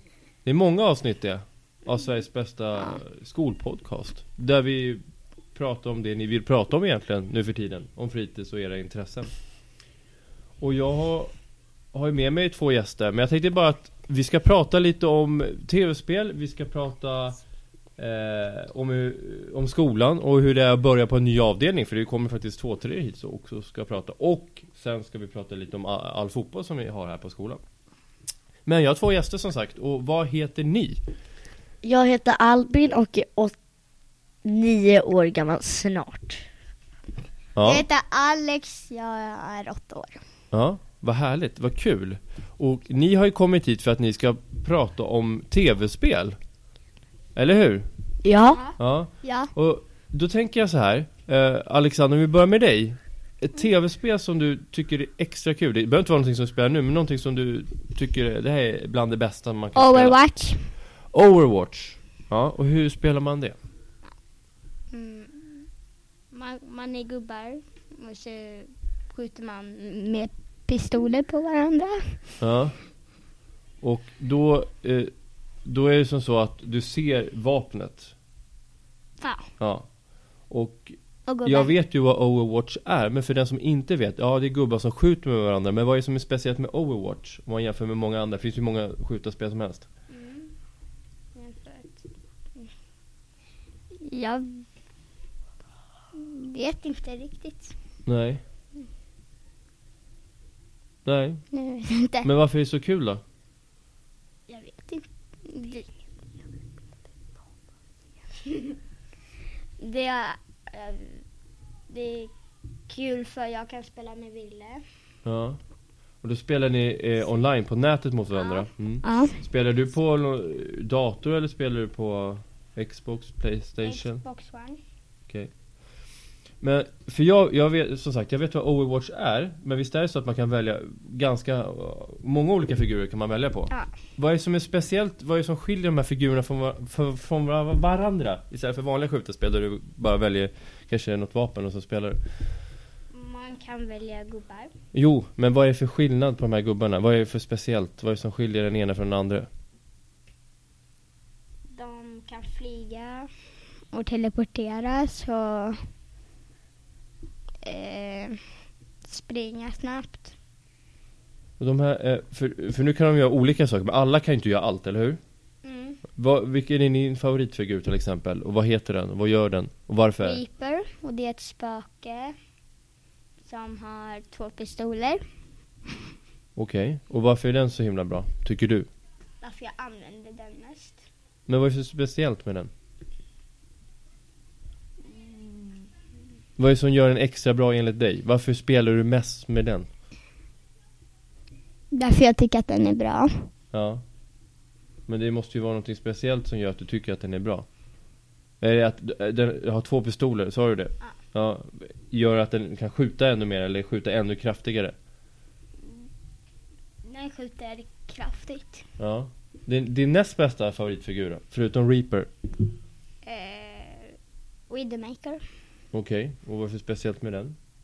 Det är många avsnitt det Av Sveriges bästa skolpodcast Där vi pratar om det ni vill prata om egentligen nu för tiden Om fritids och era intressen Och jag har, har ju med mig två gäster Men jag tänkte bara att vi ska prata lite om tv-spel Vi ska prata eh, om, hur, om skolan och hur det är att börja på en ny avdelning För det kommer faktiskt två, tre hit som också ska prata Och sen ska vi prata lite om all, all fotboll som vi har här på skolan Men jag har två gäster som sagt och vad heter ni? Jag heter Albin och är åt, nio år gammal snart. Jag heter Alex, jag är åtta år. Ja, vad härligt, vad kul. Och ni har ju kommit hit för att ni ska prata om tv-spel. Eller hur? Ja. Ja. Ja. Och då tänker jag så här, eh, Alexander, om vi börjar med dig. Ett tv-spel som du tycker är extra kul, det behöver inte vara någonting som du spelar nu, men någonting som du tycker är- det här är bland det bästa man kan spela. Overwatch. Overwatch. Ja, och hur spelar man det? Mm. Man, man är gubbar och så skjuter man med pistoler på varandra. Ja. Och då, eh, då är det som så att du ser vapnet. Ja. Ja. Och Och gubbar. Jag vet ju vad Overwatch är, men för den som inte vet, ja det är gubbar som skjuter med varandra, men vad är det som är speciellt med Overwatch? Om man jämför med många andra, det finns ju många skjutarspel som helst. Jag vet inte riktigt. Nej. Nej, Nu vet jag inte. men varför är det så kul då? Jag vet inte. Det- Det är, eh, det är kul för jag kan spela med Ville. Ja. Och då spelar ni eh, online på nätet mot varandra? Mm. Ja. Spelar du på nå- dator eller spelar du på Xbox, Playstation? Xbox One. Men, för jag, jag vet, som sagt, jag vet vad Overwatch är Men visst är det så att man kan välja ganska eh, många olika figurer kan man välja på? Ja. Vad är det som är speciellt, vad är det som skiljer de här figurerna från, var, för, från var- varandra? Istället för vanliga skjutarspel där du bara väljer kanske något vapen och så spelar du Man kan välja gubbar. Jo, men vad är det för skillnad på de här gubbarna? Vad är det för speciellt? Vad är det som skiljer den ena från den andra? De kan flyga och teleporteras och eh, springa snabbt. Och de här, eh, för, för nu kan de göra olika saker, men alla kan ju inte göra allt, eller hur? Mm. Vad, vilken är din favoritfigur till exempel? Och vad heter den? Och vad gör den? Och varför? Reaper och det är ett spöke som har två pistoler. Okej, och varför är den så himla bra, tycker du? Varför jag använder den mest. Men vad är det så speciellt med den? Vad är det som gör den extra bra enligt dig? Varför spelar du mest med den? Därför jag tycker att den är bra. Ja Men det måste ju vara någonting speciellt som gör att du tycker att den är bra Är det att d- den har två pistoler, sa du det? Ja Gör att den kan skjuta ännu mer eller skjuta ännu kraftigare? Den skjuter kraftigt. Ja Din, din näst bästa favoritfigur då? Förutom Reaper? Eh, Widowmaker. Okej, och vad är det för speciellt med den?